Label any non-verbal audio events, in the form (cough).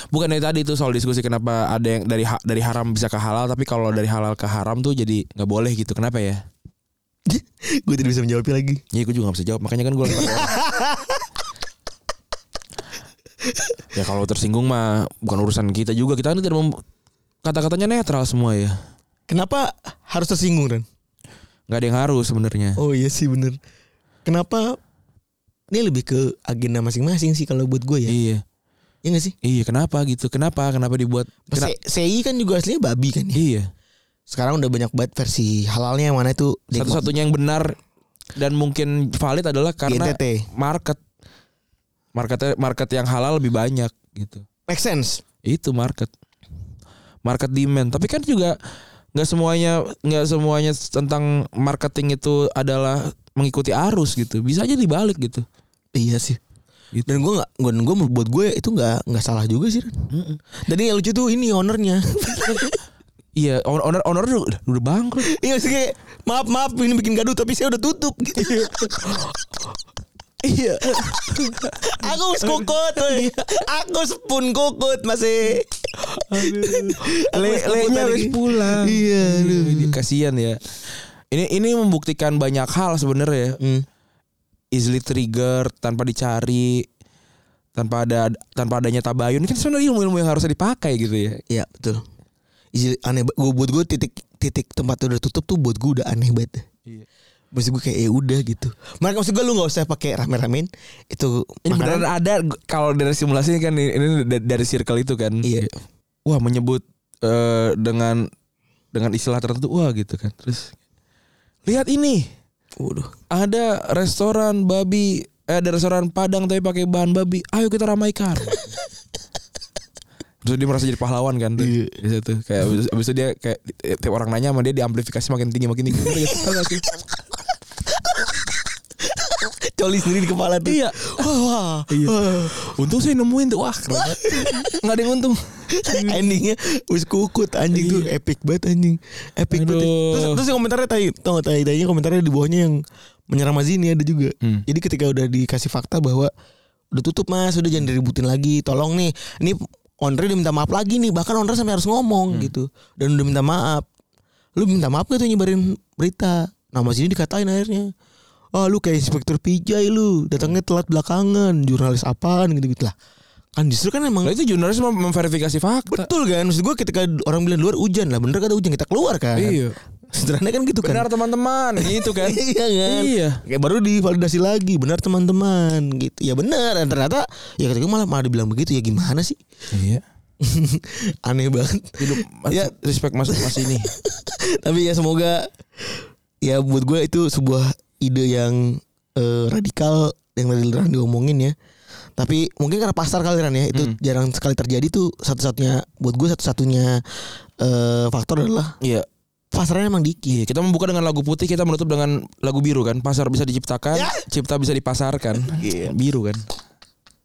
Bukan dari tadi itu soal diskusi kenapa ada yang dari ha- dari haram bisa ke halal tapi kalau dari halal ke haram tuh jadi nggak boleh gitu. Kenapa ya? gue tidak bisa menjawabnya lagi. Ya gue juga gak bisa jawab Makanya kan gue (laughs) Ya kalau tersinggung mah Bukan urusan kita juga Kita kan tidak mem- Kata-katanya netral semua ya Kenapa harus tersinggung Ren? Gak ada yang harus sebenarnya Oh iya sih bener. Kenapa? Ini lebih ke agenda masing-masing sih kalau buat gue ya. Iya Iya gak sih? Iya kenapa gitu Kenapa Kenapa dibuat Kena- Se- Sei kan juga aslinya babi kan ya. Iya Sekarang udah banyak banget versi halalnya yang mana itu di- Satu-satunya yang benar Dan mungkin valid adalah di karena NTT. Market Market market yang halal lebih banyak gitu Make sense. itu market market demand tapi kan juga nggak semuanya nggak semuanya tentang marketing itu adalah mengikuti arus gitu bisa aja dibalik gitu Iya sih. Gitu. Dan gue nggak, gue gue buat gue itu nggak nggak salah juga sih. Ren. Dan yang lucu tuh ini (laughs) ownernya. iya owner owner owner udah, udah bangkrut Iya sih kayak maaf maaf ini bikin gaduh tapi saya udah tutup gitu. iya. Aku wis kokot. woy. Aku sepun kokot masih. Aku le wis kokot Eh, lenya tadi. wis pulang Iya, aduh. Ini kasihan ya ini ini membuktikan banyak hal sebenarnya ya. Hmm. easily trigger tanpa dicari tanpa ada tanpa adanya tabayun ini kan sebenarnya ilmu-ilmu yang harusnya dipakai gitu ya Iya betul. Isi- aneh ba- gua buat gue titik titik tempat udah tutup tuh buat gue udah aneh banget. Iya. Maksud gue kayak ya udah gitu. Mereka maksud gue lu nggak usah pakai rame-ramein itu Ini beneran makanan. ada g- kalau dari simulasi kan ini ini da- dari circle itu kan. Iya. Wah menyebut eh, dengan dengan istilah tertentu wah gitu kan. Terus lihat ini Waduh. ada restoran babi eh, ada restoran padang tapi pakai bahan babi. Ayo kita ramaikan. Terus dia merasa jadi pahlawan kan tuh. Iya. Di situ. Kayak abis, abis itu dia kayak tiap orang nanya sama dia diamplifikasi makin tinggi makin tinggi. Tau gak sih? Coli sendiri di kepala tuh. Iya. Wah, wah. Iya. Untung saya nemuin tuh wah keren. banget. Nggak ada yang untung. (laughs) Endingnya wis kukut anjing tuh epic banget anjing. Epic banget. Iya. Aduh. Terus terus yang komentarnya tai, tau gak tai tainya komentarnya di bawahnya yang menyerang Mazini ada juga. Hmm. Jadi ketika udah dikasih fakta bahwa udah tutup Mas, udah jangan diributin lagi. Tolong nih, ini Ondre diminta maaf lagi nih, bahkan Ondre sampai harus ngomong Hmm. gitu. Dan udah minta maaf. Lu minta maaf gak tuh nyebarin berita? Nah, Mazini dikatain akhirnya. Oh lu kayak inspektur pijai lu Datangnya telat belakangan Jurnalis apaan gitu-gitu lah Kan justru kan emang Lah itu jurnalis mem- memverifikasi fakta. Betul kan? Maksud gue ketika orang bilang luar hujan lah, bener kata hujan kita keluar kan? Iya. Sederhana kan gitu Benar kan? teman-teman (laughs) gitu kan. (laughs) iya kan? Iya. Kayak baru divalidasi lagi, benar teman-teman gitu. Ya benar, dan ternyata ya ketika malah malah dibilang begitu ya gimana sih? (laughs) Iya. Aneh banget. (laughs) Hidup mas, Ya. respect mas mas ini. Tapi ya semoga ya buat gue itu sebuah ide yang eh, radikal yang tadi Ran diomongin ya. Tapi mungkin karena pasar kali Ran ya Hmm. itu jarang sekali terjadi tuh satu-satunya buat gue satu-satunya eh, faktor adalah Iya. pasarnya emang dikit. Iya, kita membuka dengan lagu putih, kita menutup dengan lagu biru kan. Pasar bisa diciptakan, Ya. Iya. cipta bisa dipasarkan. Biru kan.